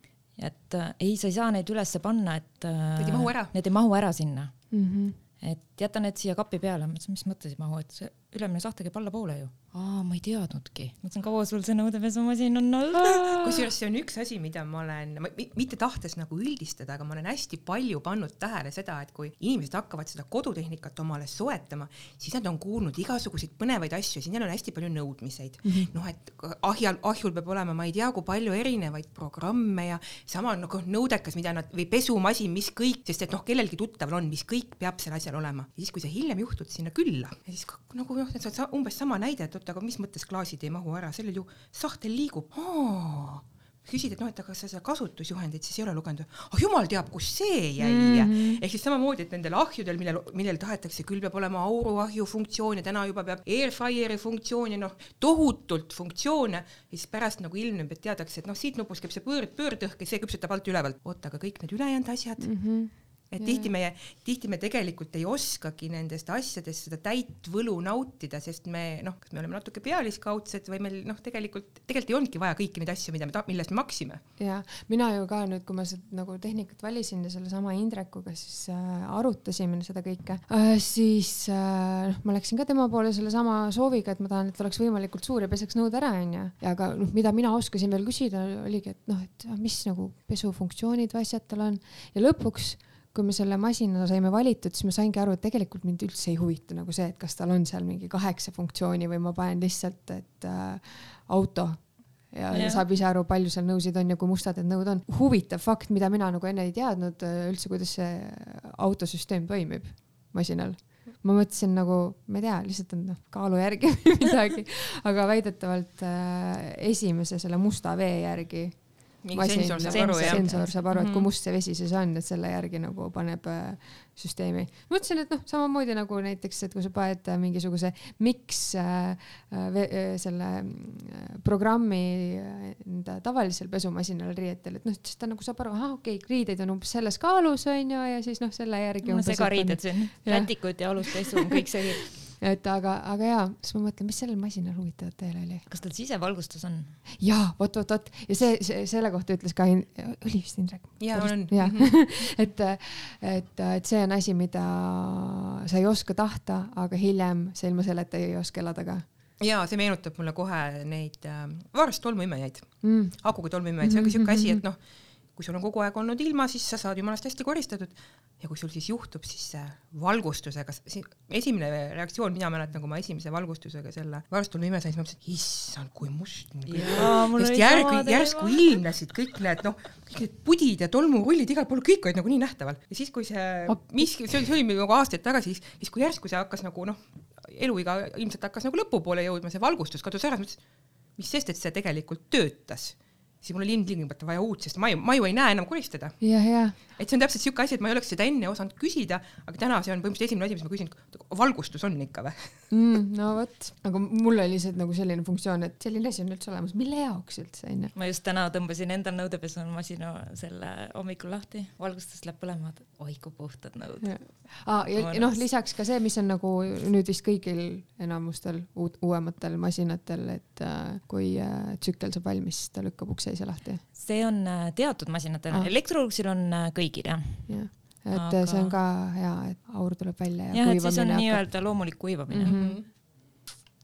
et äh, ei, sa ei saa neid ülesse panna, et äh, need ei mahu ära. Need ei mahu ära sinna mm. -hmm. et jäta need siia kapi peale, ma mõtlesin, mis mõttes ei mahu, et see ülemine sahtel käib allapoole ju aa, ma ei teadnudki. mõtlesin, kaua sul see nõudepesumasin on all. kusjuures see on üks asi, mida ma olen, mitte tahtes nagu üldistada, aga ma olen hästi palju pannud tähele seda, et kui inimesed hakkavad seda kodutehnikat omale soetama, siis nad on kuulnud igasuguseid põnevaid asju, siin on hästi palju nõudmiseid mm -hmm.. noh, et ahjal, ahjul peab olema, ma ei tea, kui palju erinevaid programme ja sama nagu nõudekas, mida nad või pesumasin, mis kõik, sest et noh, kellelgi tuttaval on, mis kõik peab seal asjal olema. Ja siis, kui sa hiljem juhtud sinna külla ja siis nagu noh, umbes sama näide, et oot, aga mis mõttes klaasid ei mahu ära, sellel ju sahtel liigub. küsid, et noh, et aga sa seda kasutusjuhendit siis ei ole lugenud ah jumal teab, kus see jäi mm. -hmm. ehk siis samamoodi, et nendel ahjudel, millel, millel tahetakse, küll peab olema auruahju funktsioon ja täna juba peab airfryer'i funktsioon ja noh, tohutult funktsioone ja siis pärast nagu ilmneb, et teadakse, et noh, siit nupust käib see pöörd, pöördõhk ja see küpsetab alt ülevalt. oota, aga kõik need ülejäänud asjad mm, -hmm et tihti me, tihti me tegelikult ei oskagi nendest asjadest seda täit võlu nautida, sest me noh, kas me oleme natuke pealiskaudsed või meil noh, tegelikult, tegelikult ei olnudki vaja kõiki neid asju, mida me, mille eest me maksime. ja mina ju ka nüüd, kui ma seda nagu tehnikat valisin ja sellesama Indrekuga siis äh, arutasime seda kõike äh,, siis äh, noh, ma läksin ka tema poole sellesama sooviga, et ma tahan, et oleks võimalikult suur ja peseks nõud ära, onju. ja aga noh, mida mina oskasin veel küsida, oligi, et noh, et mis nagu pesufunktsioonid või asjad tal on ja lõpuks kui me selle masina saime valitud, siis ma saingi aru, et tegelikult mind üldse ei huvita nagu see, et kas tal on seal mingi kaheksa funktsiooni või ma panen lihtsalt, et äh, auto. Ja, ja saab ise aru, palju seal nõusid on ja kui mustad need nõud on. huvitav fakt, mida mina nagu enne ei teadnud äh, üldse, kuidas see autosüsteem toimib masinal. Ma mõtlesin nagu, ma ei tea, lihtsalt on noh, kaalu järgi või midagi, aga väidetavalt äh, esimese selle musta vee järgi masin, sensor saab aru, sensor saab aru, et kui mhm. must see vesi siis on, et selle järgi nagu paneb äh, süsteemi. mõtlesin, et noh, samamoodi nagu näiteks, et kui sa paned äh, mingisuguse miks äh, äh, selle äh, programmi enda tavalisel pesumasinal riietel, et noh, siis ta nagu saab aru, ahah, okei okay,, riideid on umbes selles kaalus onju ja siis noh, selle järgi. no segariided siin, rätikud ja aluspesu on kõik segi et aga, aga jaa, siis ma mõtlen, mis sellel masinal huvitavat veel oli. kas tal sisevalgustus on? jaa, vot, vot, vot ja see, see, selle kohta ütles ka, oli vist Indrek? jaa, on. jah -hmm. et, et, et see on asi, mida sa ei oska tahta, aga hiljem sa ilma selleta ei oska elada ka ja see meenutab mulle kohe neid äh, vaarast tolmuimejaid mm., akuga tolmuimejaid, see on ka siuke asi, et noh kui sul on kogu aeg olnud ilma, siis sa saad jumalast hästi koristatud. Ja kui sul siis juhtub siis valgustusega, esimene reaktsioon, mina mäletan, kui ma esimese valgustusega selle varstulnu ime sain, siis ma mõtlesin, issand, kui must sest järg, järsku ilmnesid kõik need noh, kõik need pudid ja tolmurullid igal pool, kõik olid nagu nii nähtaval. Ja siis, kui see miski, see oli, see oli nagu aastaid tagasi, siis, siis kui järsku see hakkas nagu noh, eluiga ilmselt hakkas nagu lõpupoole jõudma, see valgustus kadus ära, siis mõtlesin, mis sest, et see tegelikult töötas siis mul oli ilmtingimata vaja uut, sest ma ju, ma ju ei näe enam koristada. et see on täpselt siuke asi, et ma ei oleks seda enne osanud küsida, aga täna see on põhimõtteliselt esimene asi, mis ma küsin, valgustus on ikka või mm,? no vot, aga mul oli lihtsalt nagu selline funktsioon, et selline asi on üldse olemas, mille jaoks üldse onju. ma just täna tõmbasin endal nõudepesumasina selle hommikul lahti, valgustus läheb põlema, oi kui puhtad nõud. Ah, ja noh, lisaks ka see, mis on nagu nüüd vist kõigil enamustel uut, uuematel masinatel, et äh, kui äh, tsükkel saab valmis, siis ta lükkab ukse ise lahti. see on äh, teatud masinatel ah., Electroluxil on äh, kõigil jah ja et Aga... see on ka hea, et aur tuleb välja ja, ja kuivamine. siis on nii-öelda loomulik kuivamine mm. -hmm.